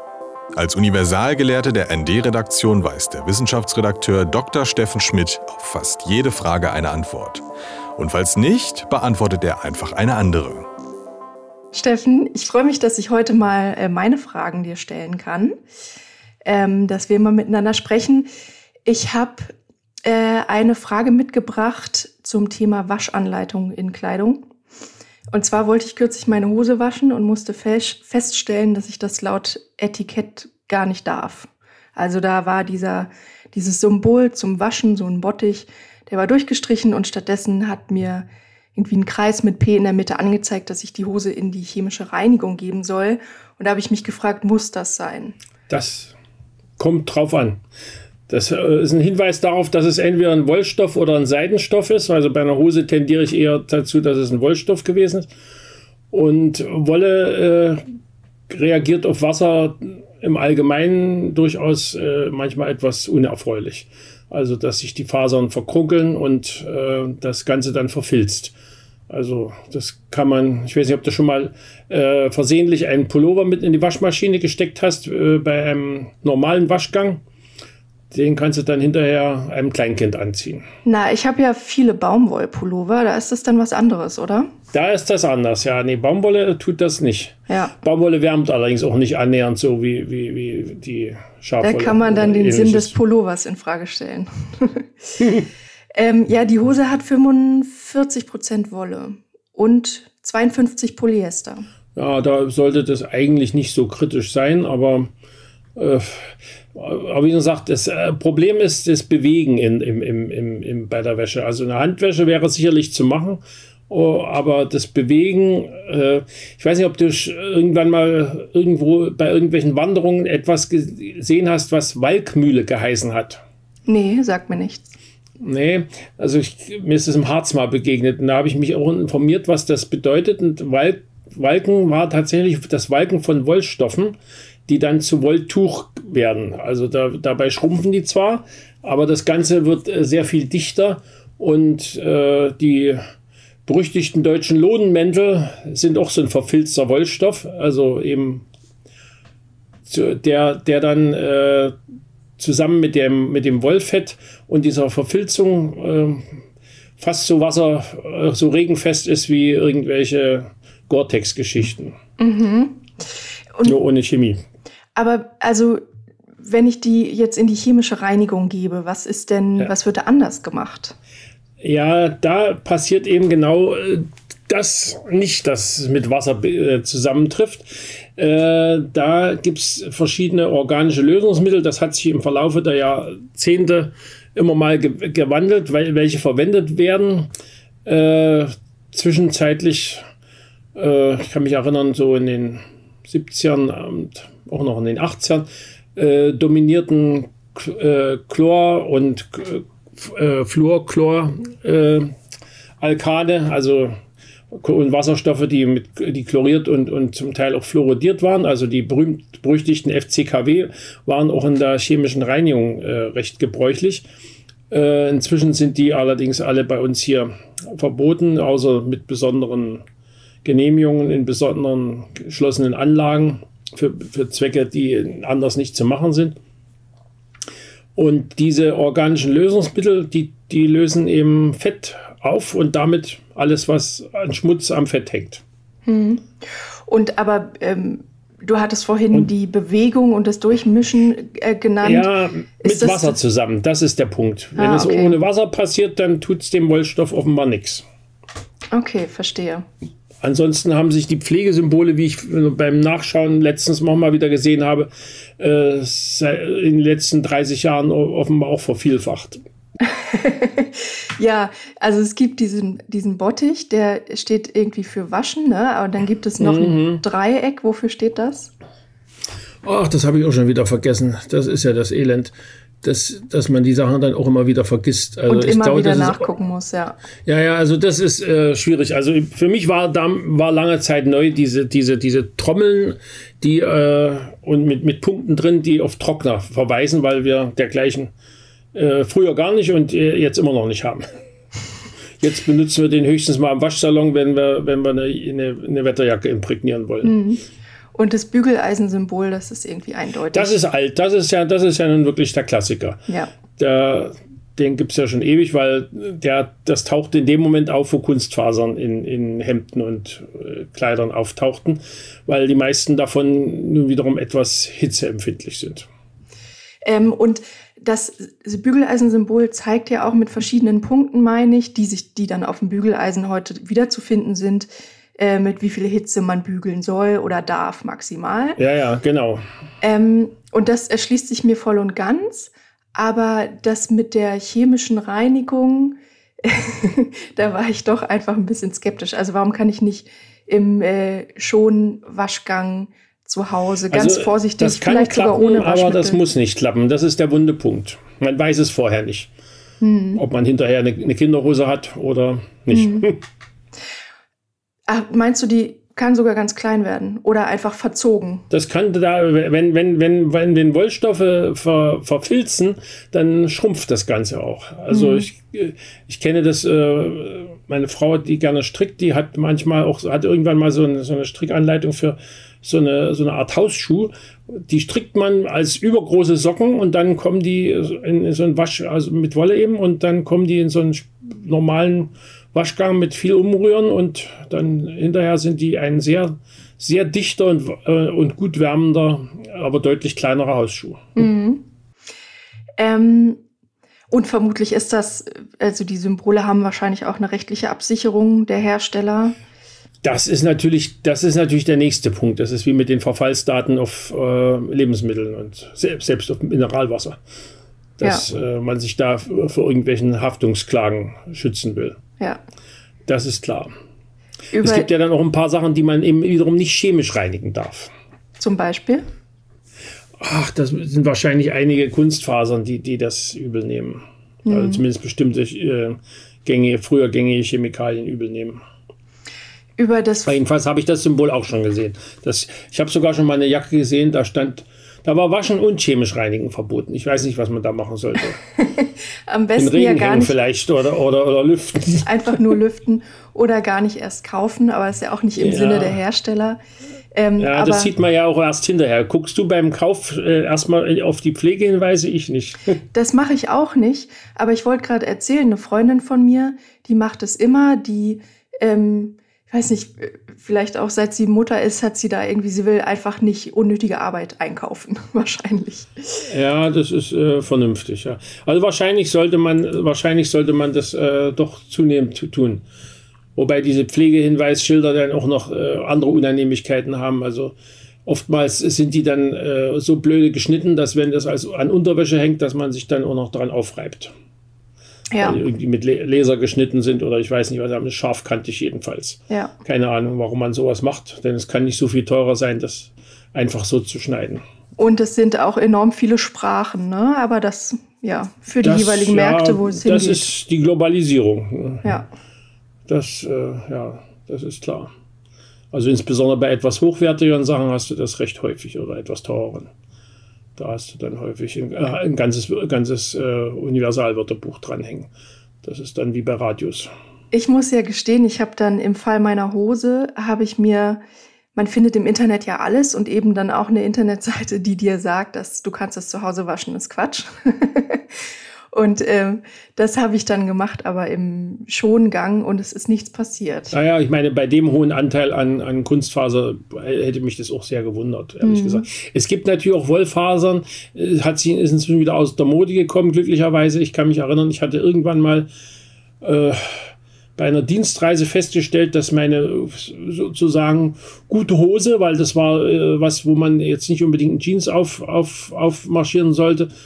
Als Universalgelehrte der ND-Redaktion weiß der Wissenschaftsredakteur Dr. Steffen Schmidt auf fast jede Frage eine Antwort. Und falls nicht, beantwortet er einfach eine andere. Steffen, ich freue mich, dass ich heute mal äh, meine Fragen dir stellen kann, ähm, dass wir mal miteinander sprechen. Ich habe äh, eine Frage mitgebracht zum Thema Waschanleitung in Kleidung. Und zwar wollte ich kürzlich meine Hose waschen und musste feststellen, dass ich das laut Etikett gar nicht darf. Also da war dieser, dieses Symbol zum Waschen, so ein Bottich, der war durchgestrichen und stattdessen hat mir irgendwie ein Kreis mit P in der Mitte angezeigt, dass ich die Hose in die chemische Reinigung geben soll. Und da habe ich mich gefragt, muss das sein? Das kommt drauf an. Das äh, ist ein Hinweis darauf, dass es entweder ein Wollstoff oder ein Seidenstoff ist. Also bei einer Hose tendiere ich eher dazu, dass es ein Wollstoff gewesen ist. Und Wolle äh, reagiert auf Wasser im Allgemeinen durchaus äh, manchmal etwas unerfreulich. Also dass sich die Fasern verkrunkeln und äh, das Ganze dann verfilzt. Also das kann man, ich weiß nicht, ob du schon mal äh, versehentlich einen Pullover mit in die Waschmaschine gesteckt hast äh, bei einem normalen Waschgang den kannst du dann hinterher einem Kleinkind anziehen. Na, ich habe ja viele Baumwollpullover, da ist das dann was anderes, oder? Da ist das anders, ja. Nee, Baumwolle tut das nicht. Ja. Baumwolle wärmt allerdings auch nicht annähernd so wie, wie, wie die Schafwolle. Da kann man dann den Sinn des Pullovers in Frage stellen. ähm, ja, die Hose hat 45% Wolle und 52 Polyester. Ja, da sollte das eigentlich nicht so kritisch sein, aber äh, aber wie gesagt, das äh, Problem ist das Bewegen in, im, im, im, im, bei der Wäsche. Also eine Handwäsche wäre sicherlich zu machen, oh, aber das Bewegen, äh, ich weiß nicht, ob du irgendwann mal irgendwo bei irgendwelchen Wanderungen etwas gesehen hast, was Walkmühle geheißen hat. Nee, sagt mir nichts. Nee, also ich, mir ist es im Harz mal begegnet und da habe ich mich auch informiert, was das bedeutet. Und Walk, Walken war tatsächlich das Walken von Wollstoffen die dann zu Wolltuch werden. Also da, dabei schrumpfen die zwar, aber das Ganze wird äh, sehr viel dichter und äh, die berüchtigten deutschen Lodenmäntel sind auch so ein verfilzter Wollstoff, also eben der, der dann äh, zusammen mit dem, mit dem Wollfett und dieser Verfilzung äh, fast so Wasser, so regenfest ist wie irgendwelche Gore-Tex-Geschichten. Mhm. Nur ohne Chemie. Aber also, wenn ich die jetzt in die chemische Reinigung gebe, was ist denn, ja. was wird da anders gemacht? Ja, da passiert eben genau äh, das nicht, das mit Wasser äh, zusammentrifft. Äh, da gibt es verschiedene organische Lösungsmittel. Das hat sich im Verlaufe der Jahrzehnte immer mal ge gewandelt, weil, welche verwendet werden. Äh, zwischenzeitlich, ich kann mich erinnern, so in den 70ern und auch noch in den 80ern, äh, dominierten äh, Chlor und äh, äh, Alkane, also und Wasserstoffe, die, mit, die chloriert und, und zum Teil auch fluoridiert waren. Also die berühmt berüchtigten FCKW waren auch in der chemischen Reinigung äh, recht gebräuchlich. Äh, inzwischen sind die allerdings alle bei uns hier verboten, außer mit besonderen Genehmigungen in besonderen geschlossenen Anlagen für, für Zwecke, die anders nicht zu machen sind. Und diese organischen Lösungsmittel, die, die lösen eben Fett auf und damit alles, was an Schmutz am Fett hängt. Hm. Und aber ähm, du hattest vorhin und, die Bewegung und das Durchmischen äh, genannt. Ja, mit Wasser zusammen, das ist der Punkt. Wenn ah, okay. es ohne Wasser passiert, dann tut es dem Wollstoff offenbar nichts. Okay, verstehe. Ansonsten haben sich die Pflegesymbole, wie ich beim Nachschauen letztens noch mal wieder gesehen habe, äh, in den letzten 30 Jahren offenbar auch vervielfacht. ja, also es gibt diesen, diesen Bottich, der steht irgendwie für Waschen, ne? aber dann gibt es noch mhm. ein Dreieck. Wofür steht das? Ach, das habe ich auch schon wieder vergessen. Das ist ja das Elend dass, dass man die Sachen dann auch immer wieder vergisst. Also und immer glaube, wieder nachgucken ist, muss, ja. Ja, ja, also das ist äh, schwierig. Also für mich war da war lange Zeit neu diese, diese, diese Trommeln, die äh, und mit, mit Punkten drin, die auf Trockner verweisen, weil wir dergleichen äh, früher gar nicht und äh, jetzt immer noch nicht haben. Jetzt benutzen wir den höchstens mal im Waschsalon, wenn wir, wenn wir eine, eine, eine Wetterjacke imprägnieren wollen. Mhm. Und das Bügeleisensymbol, das ist irgendwie eindeutig. Das ist alt, das ist ja, das ist ja nun wirklich der Klassiker. Ja. Der, den gibt es ja schon ewig, weil der, das tauchte in dem Moment auf, wo Kunstfasern in, in Hemden und äh, Kleidern auftauchten, weil die meisten davon nun wiederum etwas hitzeempfindlich sind. Ähm, und das Bügeleisensymbol zeigt ja auch mit verschiedenen Punkten, meine ich, die sich, die dann auf dem Bügeleisen heute wiederzufinden sind, äh, mit wie viel Hitze man bügeln soll oder darf maximal. Ja, ja, genau. Ähm, und das erschließt sich mir voll und ganz. Aber das mit der chemischen Reinigung, da war ich doch einfach ein bisschen skeptisch. Also warum kann ich nicht im äh, Schonwaschgang zu Hause ganz also, vorsichtig, das kann vielleicht klappen, sogar ohne Aber das muss nicht klappen. Das ist der wunde Punkt. Man weiß es vorher nicht. Hm. Ob man hinterher eine, eine, Kinderhose hat oder nicht. Hm. Ach, meinst du, die kann sogar ganz klein werden oder einfach verzogen? Das kann da, wenn, wenn, wenn, wenn den Wollstoffe ver, verfilzen, dann schrumpft das Ganze auch. Also mhm. ich, ich kenne das, äh, meine Frau, die gerne strickt, die hat manchmal auch, hat irgendwann mal so eine, so eine Strickanleitung für so eine, so eine Art Hausschuh. Die strickt man als übergroße Socken und dann kommen die in, in so ein Wasch, also mit Wolle eben, und dann kommen die in so einen normalen Waschgang mit viel Umrühren und dann hinterher sind die ein sehr, sehr dichter und, äh, und gut wärmender, aber deutlich kleinerer Hausschuh. Mhm. Ähm, und vermutlich ist das, also die Symbole haben wahrscheinlich auch eine rechtliche Absicherung der Hersteller. Das ist natürlich, das ist natürlich der nächste Punkt. Das ist wie mit den Verfallsdaten auf äh, Lebensmitteln und selbst, selbst auf Mineralwasser. Dass ja. äh, man sich da vor irgendwelchen Haftungsklagen schützen will. Ja. Das ist klar. Über es gibt ja dann auch ein paar Sachen, die man eben wiederum nicht chemisch reinigen darf. Zum Beispiel? Ach, das sind wahrscheinlich einige Kunstfasern, die, die das übel nehmen. Mhm. Also zumindest bestimmte äh, gängige, früher gängige Chemikalien übel nehmen. Über das Jedenfalls habe ich das Symbol auch schon gesehen. Das, ich habe sogar schon mal eine Jacke gesehen, da stand da war Waschen und chemisch Reinigen verboten. Ich weiß nicht, was man da machen sollte. Am besten Den Regen ja gar nicht. vielleicht oder, oder, oder lüften. Einfach nur lüften oder gar nicht erst kaufen, aber ist ja auch nicht im ja. Sinne der Hersteller. Ähm, ja, das sieht man ja auch erst hinterher. Guckst du beim Kauf äh, erstmal auf die Pflegehinweise? Ich nicht. das mache ich auch nicht. Aber ich wollte gerade erzählen, eine Freundin von mir, die macht es immer, die ähm, weiß nicht, vielleicht auch seit sie Mutter ist, hat sie da irgendwie, sie will einfach nicht unnötige Arbeit einkaufen, wahrscheinlich. Ja, das ist äh, vernünftig, ja. Also wahrscheinlich sollte man, wahrscheinlich sollte man das äh, doch zunehmend tun. Wobei diese Pflegehinweisschilder dann auch noch äh, andere Unannehmlichkeiten haben. Also oftmals sind die dann äh, so blöde geschnitten, dass wenn das als an Unterwäsche hängt, dass man sich dann auch noch daran aufreibt ja. die irgendwie mit Laser geschnitten sind oder ich weiß nicht, was haben scharfkantig jedenfalls. Ja. Keine Ahnung, warum man sowas macht, denn es kann nicht so viel teurer sein, das einfach so zu schneiden. Und es sind auch enorm viele Sprachen, ne? Aber das, ja, für die das, jeweiligen Märkte, ja, wo es hingeht. Das ist die Globalisierung. Ja. Das, äh, ja, das ist klar. Also insbesondere bei etwas hochwertigeren Sachen hast du das recht häufig oder etwas teureren. Da hast du dann häufig ein, äh, ein ganzes, ganzes äh, Universalwörterbuch dranhängen. Das ist dann wie bei Radios. Ich muss ja gestehen, ich habe dann im Fall meiner Hose, habe ich mir, man findet im Internet ja alles und eben dann auch eine Internetseite, die dir sagt, dass du kannst es zu Hause waschen, ist Quatsch. Und ähm, das habe ich dann gemacht, aber im Schongang und es ist nichts passiert. Naja, ich meine, bei dem hohen Anteil an, an Kunstfaser hätte mich das auch sehr gewundert, ehrlich mhm. gesagt. Es gibt natürlich auch Wollfasern, äh, hat sie, ist inzwischen wieder aus der Mode gekommen, glücklicherweise. Ich kann mich erinnern, ich hatte irgendwann mal äh, bei einer Dienstreise festgestellt, dass meine sozusagen gute Hose, weil das war äh, was, wo man jetzt nicht unbedingt Jeans auf, auf, aufmarschieren sollte,